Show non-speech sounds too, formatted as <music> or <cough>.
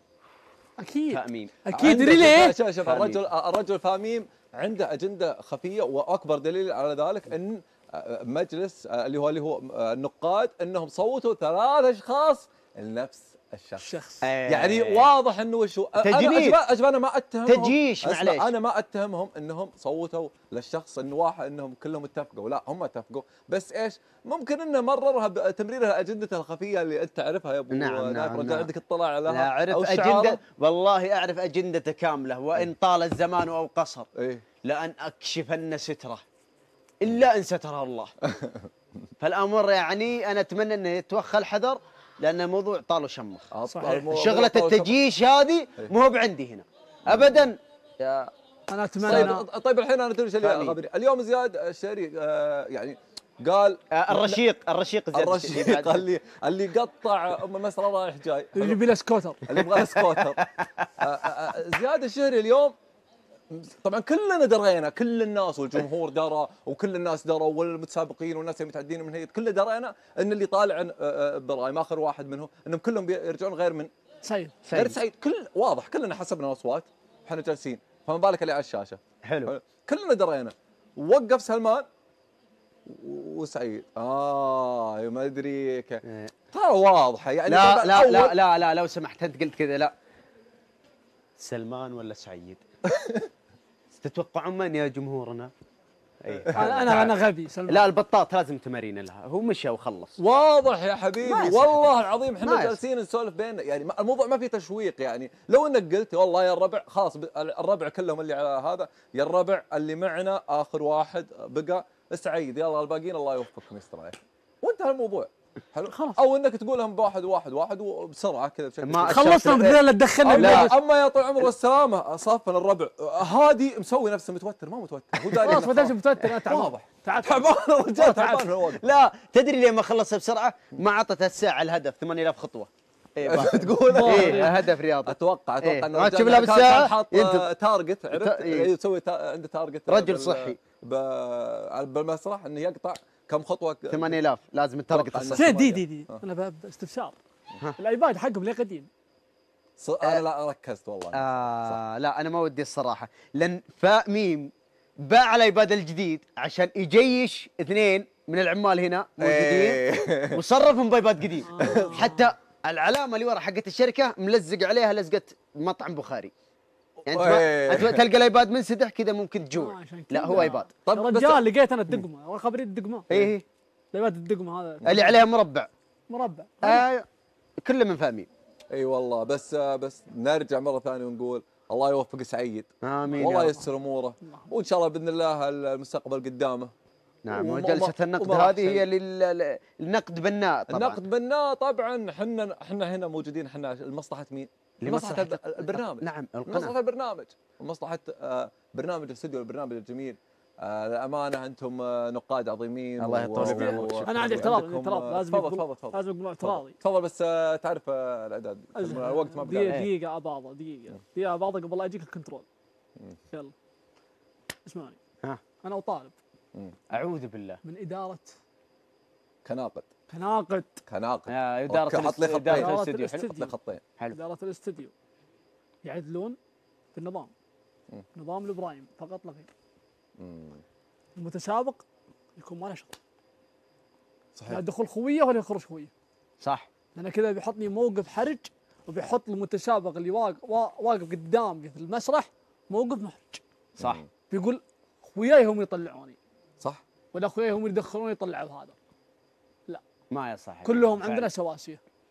أكيد تامين أكيد ليه؟ شوف شوف. الرجل الرجل فاميم عنده أجندة خفية وأكبر دليل على ذلك إن مجلس اللي هو اللي هو النقاد انهم صوتوا ثلاث اشخاص لنفس الشخص. الشخص. يعني واضح إنه وش هو؟ أنا تجنيد. أجب- أنا ما أتهمهم. تجيش، معليش. أنا ما أتهمهم إنهم صوتوا للشخص انه واحد إنهم كلهم اتفقوا. لا هم اتفقوا. بس إيش؟ ممكن إنه مررها بتمريرها اجندته الخفية اللي أنت تعرفها يا أبو نعم، نعم، نعم. عندك اطلاع لها. لا أعرف. أجندة والله أعرف اجندته كاملة وإن طال الزمان أو قصر. إيه. لأن اكشفن ستره إلا أن سترها الله. <laughs> فالأمر يعني أنا أتمنى انه يتوخى الحذر لأن الموضوع طال وشمخ. شغلة. التجيش هذه مو هو بعندي هنا. ابدا. يا أنا طيب اتمنى طيب الحين أنا تدري اللي اليوم؟ زياد الشهري آه، يعني قال آه، الرشيق الرشيق الشديد الرشيق. اللي اللي قطع أم مسرى رايح جاي. يجيب له سكوتر. اللي يبغى له سكوتر. <laughs> آه، زياد الشهري اليوم طبعا كلنا درينا كل الناس والجمهور درى وكل الناس دروا والمتسابقين والناس المتعدين من هي كل درينا إن اللي طالع آه، آه، برايم آخر واحد منهم إنهم كلهم بيرجعون غير من سيد غير سعيد. كل واضح كلنا حسبنا الاصوات إحنا جالسين. فما بالك اللي على الشاشة. حلو. كلنا درينا. وقف سلمان وسعيد. آه ما أدري ك- إيه. ترى واضحة. يعني لا لا لا لا لا لو سمحت أنت قلت كذا لا. سلمان ولا سعيد؟ <laughs> تتوقعون من يا جمهورنا؟ إيه. <laughs> أنا أنا غبي سلمان. لا البطاط لازم تمارين لها. هو مشى وخلص. واضح يا حبيبي. والله العظيم إحنا. جالسين نسولف بيننا. يعني الموضوع ما فيه تشويق يعني. لو إنك قلت والله يا الربع خلاص الربع كلهم اللي على هذا يا الربع اللي معنا آخر واحد بقى سعيد يلا الباقيين الله يوفقكم يستر عليك وانتهى الموضوع. حلو خلاص. أو إنك تقولهم بواحد واحد واحد وبسرعة كذا بشكل ما-. خلصنا اللي تدخلنا اما المجلس. أما يا طول العمر والسلامة صافن الربع هادي مسوي نفسه متوتر ما متوتر هو داري خلاص ما دام متوتر أنا تعبان واضح. تعبان تعبان الرجال تعبان. لا تدري ليه ما خلص بسرعة؟ ما اعطته الساعة الهدف 8000 خطوة إيه <laughs> تقول إيه هدف رياضي أتوقع أتوقع إيه. إنه تشوف له كان حاط. تارجت عرفت إيه. يسوي عنده تارجت رجل صحي. ب- بالمسرح إنه يقطع كم خطوة 8000 لازم التارجت الصح زين دي دي دي. آه. أنا ب- استفسار الآيباد حقهم ليه قديم؟ أنا لا ركزت والله. آه لا أنا ما ودي الصراحة. لأن فاء ميم باع الآيباد الجديد عشان يجيش اثنين من العمال هنا موجودين إيه. وصرفهم بآيباد قديم. حتى العلامة اللي ورا حقت الشركة ملزق عليها لزقة مطعم بخاري. يعني انت, إيه. ما انت تلقى الإيباد منسدح كذا ممكن آه، تجوع عشان لا. هو إيباد. طب رجال لقيت أنا الدقمة. والله خبري الدقمة. إيه الايباد الدقمة هذا. اللي عليها مربع. مربع. آه كله من فاء ميم إي والله بس بس نرجع مرة ثانية ونقول الله يوفق سعيد. آمين والله. ييسر أموره. وإن شاء الله بإذن الله المستقبل قدامه. نعم وجلسة النقد هذه. هي لل- للنقد بناء طبعا. النقد بناء طبعا. إحنا إحنا هنا موجودين. إحنا لمصلحه مين؟ لمصلحة الب- البرنامج. نعم مصلحه القناه البرنامج. ومصلحه آه، برنامج الاستوديو البرنامج الجميل. آه، الامانه أنتم آه، نقاد عظيمين الله يطول و- بعمرك. و- أنا عندي اعتراض اعتراض. آه، لازم تفضل تفضل تفضل. لازم أقول اعتراضي. تفضل بس آه، تعرف آه، الأعداد. الوقت ما بقى. دقيقة أباضة دقيقة. دقيقة أباضة قبل لا يجيك الكنترول. يلا. اسمعني. ها. أنا أطالب. أعوذ بالله. من إدارة كناقد كناقد. كناقد. يا إدارة حط لي خطين. إدارة إدارة الاستديو. خطين. حلو. إدارة الاستديو. يعدلون في النظام. نظام الإبراهيم فقط لا غير. مم. المتسابق يكون ما له شغل. صحيح. لا دخول خوية ولا يخرج خوية. صح. لأن كذا بيحطني موقف حرج وبيحط المتسابق اللي واقف واقف قدامي في المسرح موقف محرج. صح. بيقول خوياي هم يطلعوني. صح. ولا خوياي هم يدخلوني يطلعوا هذا. ما يصح. كلهم فعلا. عندنا سواسيه